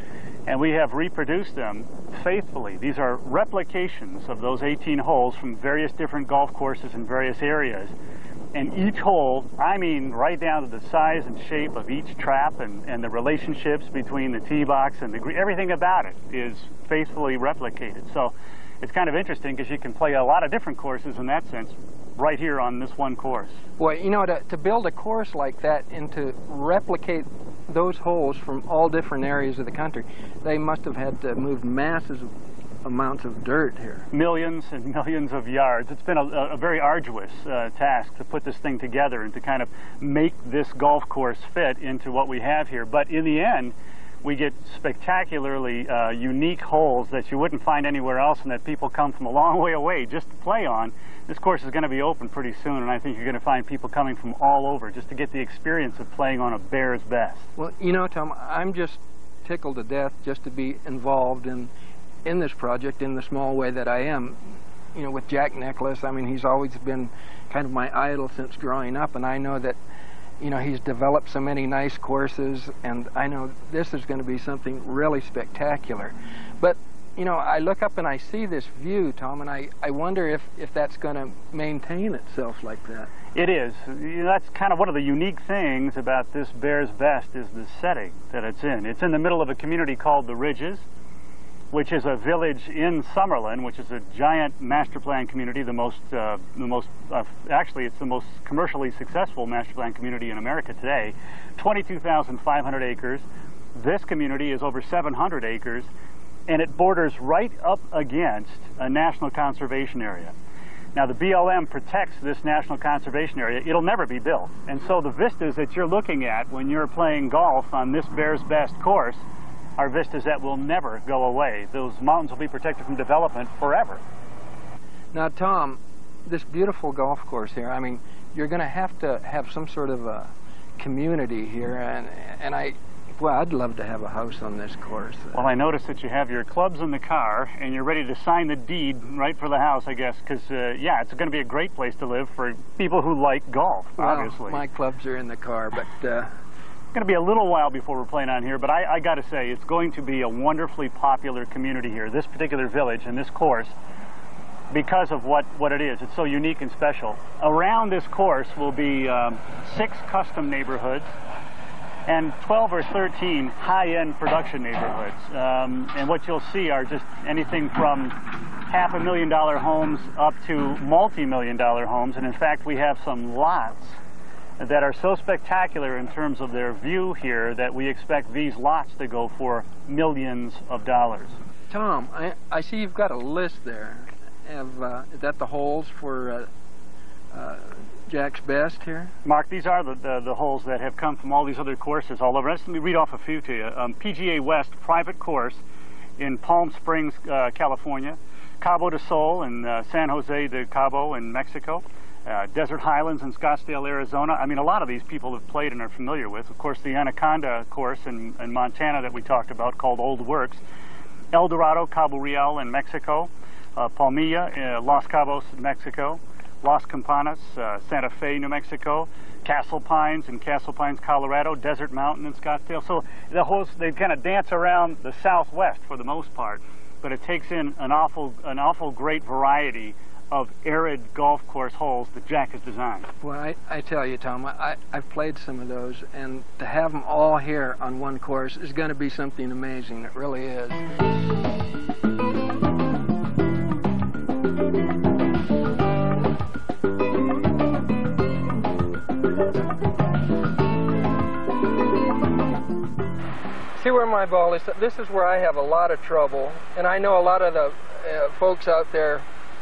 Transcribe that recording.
and we have reproduced them faithfully. These are replications of those 18 holes from various different golf courses in various areas. And each hole, I mean right down to the size and shape of each trap and, and the relationships between the tee box and the green, everything about it is faithfully replicated. So it's kind of interesting because you can play a lot of different courses in that sense right here on this one course. Boy, you know, to, to build a course like that and to replicate those holes from all different areas of the country, they must have had to move massive amounts of dirt here. Millions and millions of yards. It's been a, a very arduous uh, task to put this thing together and to kind of make this golf course fit into what we have here. But in the end, we get spectacularly uh, unique holes that you wouldn't find anywhere else and that people come from a long way away just to play on. This course is going to be open pretty soon and I think you're going to find people coming from all over just to get the experience of playing on a Bears Best. Well, you know, Tom, I'm just tickled to death just to be involved in in this project in the small way that I am. You know, with Jack Nicklaus, I mean, he's always been kind of my idol since growing up, and I know that you know, he's developed so many nice courses, and I know this is going to be something really spectacular. But, you know, I look up and I see this view, Tom, and I, I wonder if, if that's going to maintain itself like that. It is. That's kind of one of the unique things about this Bears Best is the setting that it's in. It's in the middle of a community called the Ridges which is a village in Summerlin, which is a giant master plan community, the most, uh, the most, uh, actually it's the most commercially successful master plan community in America today. 22,500 acres. This community is over 700 acres, and it borders right up against a national conservation area. Now the BLM protects this national conservation area. It'll never be built. And so the vistas that you're looking at when you're playing golf on this Bears Best course are vistas that will never go away. Those mountains will be protected from development forever. Now, Tom, this beautiful golf course here, I mean, you're going to have to have some sort of a community here, and, and I, well, I'd love to have a house on this course. Well, I noticed that you have your clubs in the car, and you're ready to sign the deed right for the house, I guess, because, uh, yeah, it's going to be a great place to live for people who like golf, well, obviously. my clubs are in the car, but... Uh, going to be a little while before we're playing on here, but I, I got to say, it's going to be a wonderfully popular community here, this particular village and this course, because of what, what it is. It's so unique and special. Around this course will be um, six custom neighborhoods and 12 or 13 high-end production neighborhoods. Um, and what you'll see are just anything from half a million dollar homes up to multi-million dollar homes. And in fact, we have some lots that are so spectacular in terms of their view here that we expect these lots to go for millions of dollars. Tom, I, I see you've got a list there. Have, uh, is that the holes for uh, uh, Jack's Best here? Mark, these are the, the, the, holes that have come from all these other courses all over. Let me read off a few to you. Um, PGA West private course in Palm Springs, uh, California. Cabo de Sol in uh, San Jose de Cabo in Mexico uh, Desert Highlands in Scottsdale, Arizona. I mean, a lot of these people have played and are familiar with. Of course, the Anaconda course in, in Montana that we talked about called Old Works. El Dorado, Cabo Real in Mexico. Uh, Palmilla, uh, Los Cabos, Mexico. Las Campanas, uh, Santa Fe, New Mexico. Castle Pines in Castle Pines, Colorado. Desert Mountain in Scottsdale. So the whole, they kind of dance around the southwest for the most part. But it takes in an awful, an awful great variety of arid golf course holes that Jack has designed. Well, I, I tell you, Tom, I, I've played some of those, and to have them all here on one course is going to be something amazing. It really is. See where my ball is? This is where I have a lot of trouble, and I know a lot of the uh, folks out there